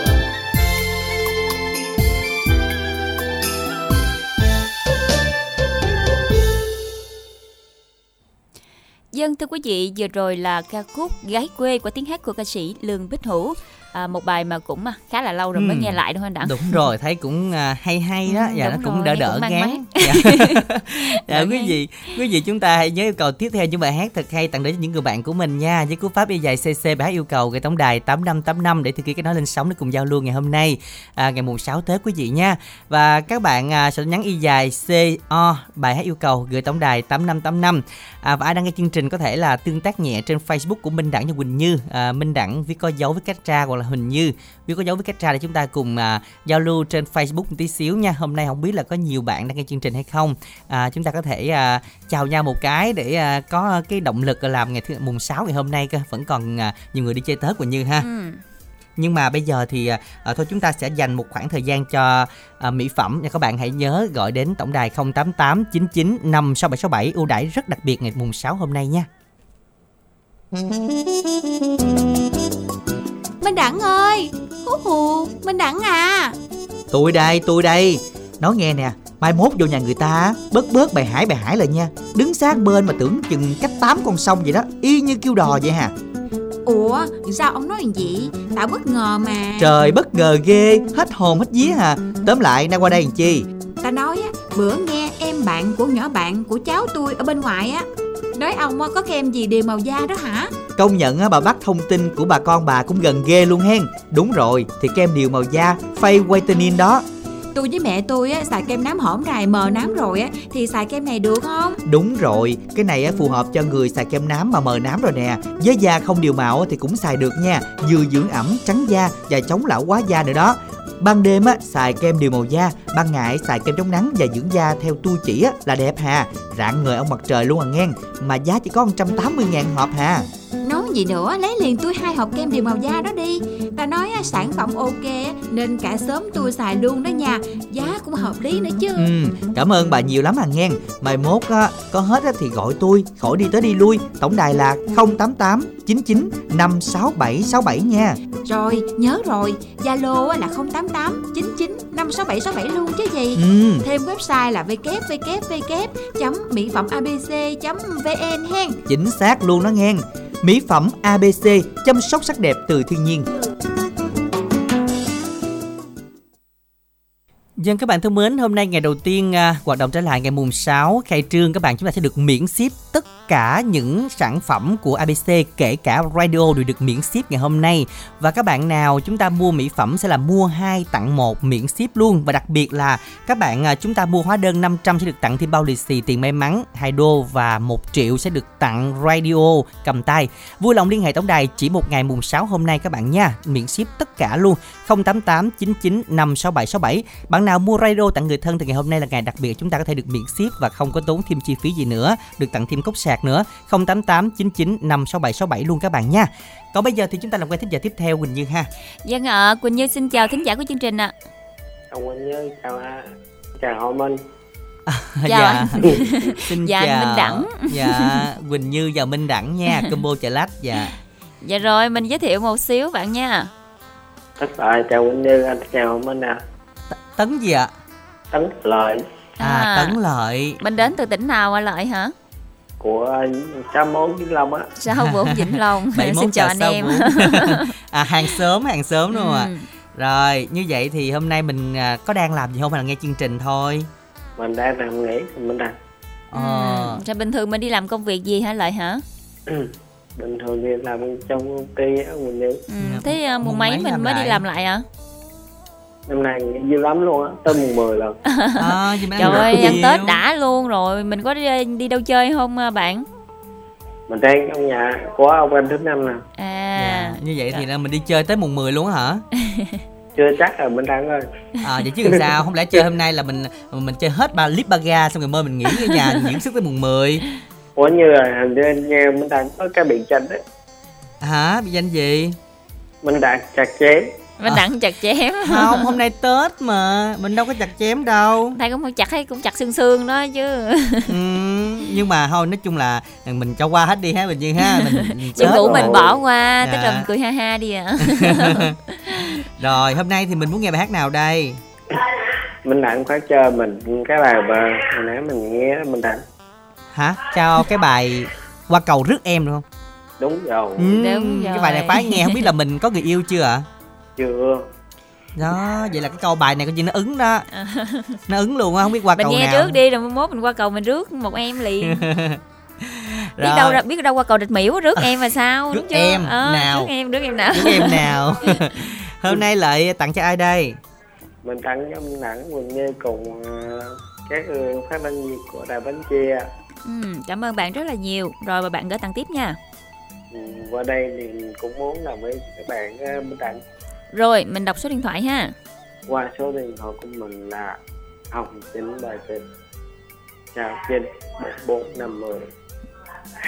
thưa quý vị, vừa rồi là ca khúc Gái quê của tiếng hát của ca sĩ Lương Bích Hữu. À, một bài mà cũng à, khá là lâu rồi mới Ừ. nghe lại đúng không anh Đặng? đúng rồi thấy cũng à, hay hay đó. Ừ, và nó cũng rồi, đỡ đỡ cũng ngán. dạ. dạ, quý vị quý vị chúng ta hãy nhớ yêu cầu tiếp theo những bài hát thật hay tặng đến những người bạn của mình nha. Với cú pháp y dài cc bài hát yêu cầu gửi tổng đài tám năm tám năm để thực hiện cái nói lên sóng để cùng giao lưu ngày hôm nay à, ngày mùng 6 tết quý vị nha. Và các bạn à, sẽ nhắn y dài co bài hát yêu cầu gửi tổng đài tám năm tám năm. À, và ai đang nghe chương trình có thể là tương tác nhẹ trên facebook của minh đẳng và quỳnh như. À, minh đẳng viết có dấu với cách tra hoặc là huỳnh như viết có dấu với cách tra để chúng ta cùng à, giao lưu trên Facebook một tí xíu nha. Hôm nay không biết là có nhiều bạn đang nghe chương trình hay không. À, chúng ta có thể à, chào nhau một cái để à, có cái động lực làm ngày thứ mùng 6 ngày hôm nay cơ. Vẫn còn à, nhiều người đi chơi Tết của Như ha. Ừ. Nhưng mà bây giờ thì à, à, thôi chúng ta sẽ dành một khoảng thời gian cho à, mỹ phẩm nha các bạn hãy nhớ gọi đến tổng đài 088 99 56767 ưu đãi rất đặc biệt ngày mùng 6 hôm nay nha. Minh Đẳng ơi Hú hù Minh Đẳng à. Tôi đây, tôi đây. Nói nghe nè Mai mốt vô nhà người ta Bớt bớt bài hải bài hải lại nha. Đứng sát bên mà tưởng chừng cách tám con sông vậy đó Y như kêu đò vậy hà. Ủa sao ông nói gì? Tạo bất ngờ mà. Trời bất ngờ ghê Hết hồn hết vía hà. Tóm lại nay qua đây làm chi? Ta nói á Bữa nghe em bạn của nhỏ bạn của cháu tôi ở bên ngoài á Nói ông có kem gì đều màu da đó hả? Công nhận á, bà bắt thông tin của bà con bà cũng gần ghê luôn hen. Đúng rồi Thì kem điều màu da Face Whitening đó. Tôi với mẹ tôi á xài kem nám hõm rài mờ nám rồi á Thì xài kem này được không? Đúng rồi, cái này á, phù hợp cho người xài kem nám mà mờ nám rồi nè. Với da không điều màu thì cũng xài được nha. Vừa dưỡng ẩm, trắng da và chống lão hóa da nữa đó Ban đêm á, xài kem điều màu da Ban ngày xài kem chống nắng và dưỡng da theo tu chỉ á, là đẹp hà. Rạng người ông mặt trời luôn à nghe Mà giá chỉ có 180 ngàn hộp hà. Nói gì nữa lấy liền tôi hai hộp kem điều màu da đó đi. Ta nói á, sản phẩm ok Nên cả sớm tôi xài luôn đó nha. Giá cũng hợp lý nữa chứ. Ừ, cảm ơn bà nhiều lắm à nghe. Mai mốt á, có hết á, thì gọi tôi Khỏi đi tới đi lui. Tổng đài là 088 99 567 67 nha. Rồi nhớ rồi. Zalo á là 088 99 56767 luôn chứ gì. Ừ. Thêm website là www.mỹ phẩm abc.vn hen. Chính xác luôn đó nghe Mỹ phẩm ABC chăm sóc sắc đẹp từ thiên nhiên. Dân các bạn thân mến, hôm nay ngày đầu tiên à, hoạt động trở lại ngày mùng 6 khai trương các bạn chúng ta sẽ được miễn ship tất cả những sản phẩm của ABC kể cả radio đều được miễn ship ngày hôm nay. Và các bạn nào chúng ta mua mỹ phẩm sẽ là mua 2 tặng 1 miễn ship luôn. Và đặc biệt là các bạn à, chúng ta mua hóa đơn 500 sẽ được tặng thêm bao lì xì tiền may mắn 2 đô và 1 triệu sẽ được tặng radio cầm tay. Vui lòng liên hệ tổng đài chỉ một ngày mùng 6 hôm nay các bạn nha, miễn ship tất cả luôn. 088 99 567 67. Bạn nào mua radio tặng người thân thì ngày hôm nay là ngày đặc biệt chúng ta có thể được miễn ship và không có tốn thêm chi phí gì nữa, được tặng thêm cốc sạc nữa 088 99 567 67 luôn các bạn nha. Còn bây giờ thì chúng ta làm quen thính giả tiếp theo Quỳnh Như ha. Dân ạ, Quỳnh Như xin chào thính giả của chương trình ạ. Chào Quỳnh Như, chào à, chào Họ Minh. Chào anh. Xin Dạ, chào. Minh Đẳng. Dạ, Quỳnh Như và Minh Đẳng nha, combo chà lách dạ. Dạ rồi, mình giới thiệu một xíu bạn nha. Tất cả chào Quỳnh Như, anh chào Minh à. Tấn gì ạ? Tấn Lợi, À, Tấn Lợi. Mình đến từ tỉnh nào ạ Lợi hả? của sáu món Vĩnh Long á. Sao bốn Vĩnh Long. Xin chào anh em. À hàng xóm hàng xóm đúng không ạ? Ừ. rồi như vậy thì hôm nay mình à, có đang làm gì không hay là nghe chương trình thôi? Mình đang nằm nghỉ mình đang ờ. Rồi bình thường mình đi làm công việc gì hả Lợi hả bình thường thì làm trong công ty ở Quỳnh Như ừ. Thế à, mùng mùng mấy mấy mình mới đi lại? làm lại à năm nay nghỉ dữ lắm luôn á tới mùng 10 lần. À, Trời ăn ơi ăn. Tết đã luôn rồi. Mình có đi, đi đâu chơi không à, bạn? Mình đang trong nhà của ông anh thứ năm nè. À. Dạ, như vậy thì là mình đi chơi tới mùng 10 luôn á hả? Chưa chắc là mình đang ơi. À vậy chứ làm sao? Không lẽ chơi hôm nay là mình mình chơi hết ba lip ba ga xong rồi mơ mình nghỉ ở nhà diễn sức tới mùng 10 ủa như là hình như nghe mình đang có cái bị tranh đấy. Hả? Bị danh gì? Mình đang chặt chém. Mình À. đặng chặt chém. Không hôm nay tết mà. Mình đâu có chặt chém đâu. Thầy cũng không chặt hay cũng chặt xương xương đó chứ. Ừ, nhưng mà thôi nói chung là mình cho qua hết đi ha bình dương ha. Mình, Chuyện cũ mình bỏ qua Tức Dạ. là mình cười ha ha đi à rồi hôm nay thì mình muốn nghe bài hát nào đây? Mình đang phải chơi mình cái bài mà hồi nãy mình nghe đó, mình đang hả? Cho cái bài qua cầu rước em được không? Đúng rồi. Ừ, Đúng cái rồi. bài này khoái nghe không biết là mình có người yêu chưa ạ? Chưa. Đó vậy là cái câu bài này coi như nó ứng đó. Nó ứng luôn á không biết qua Mình cầu nghe nào. trước đi rồi mai mốt mình qua cầu mình rước một em liền. Biết Rồi. đâu ra biết đâu qua cầu địch miễu rước em mà sao Rước đúng chưa? em Ờ, nào? rước em rước em nào? Rước em nào? Hôm nay lại tặng cho ai đây? Mình tặng cho mình nặng mình như cùng ờ, các ừ, phát thanh viên của đài bánh chia ừ, cảm ơn bạn rất là nhiều. Rồi và bạn gửi tặng tiếp nha. Ừ, qua đây thì mình cũng muốn làm với các bạn ờ, mình tặng rồi mình đọc số điện thoại ha. Qua số điện thoại của mình là hồng chín bài tình chào trên một bốn năm mười.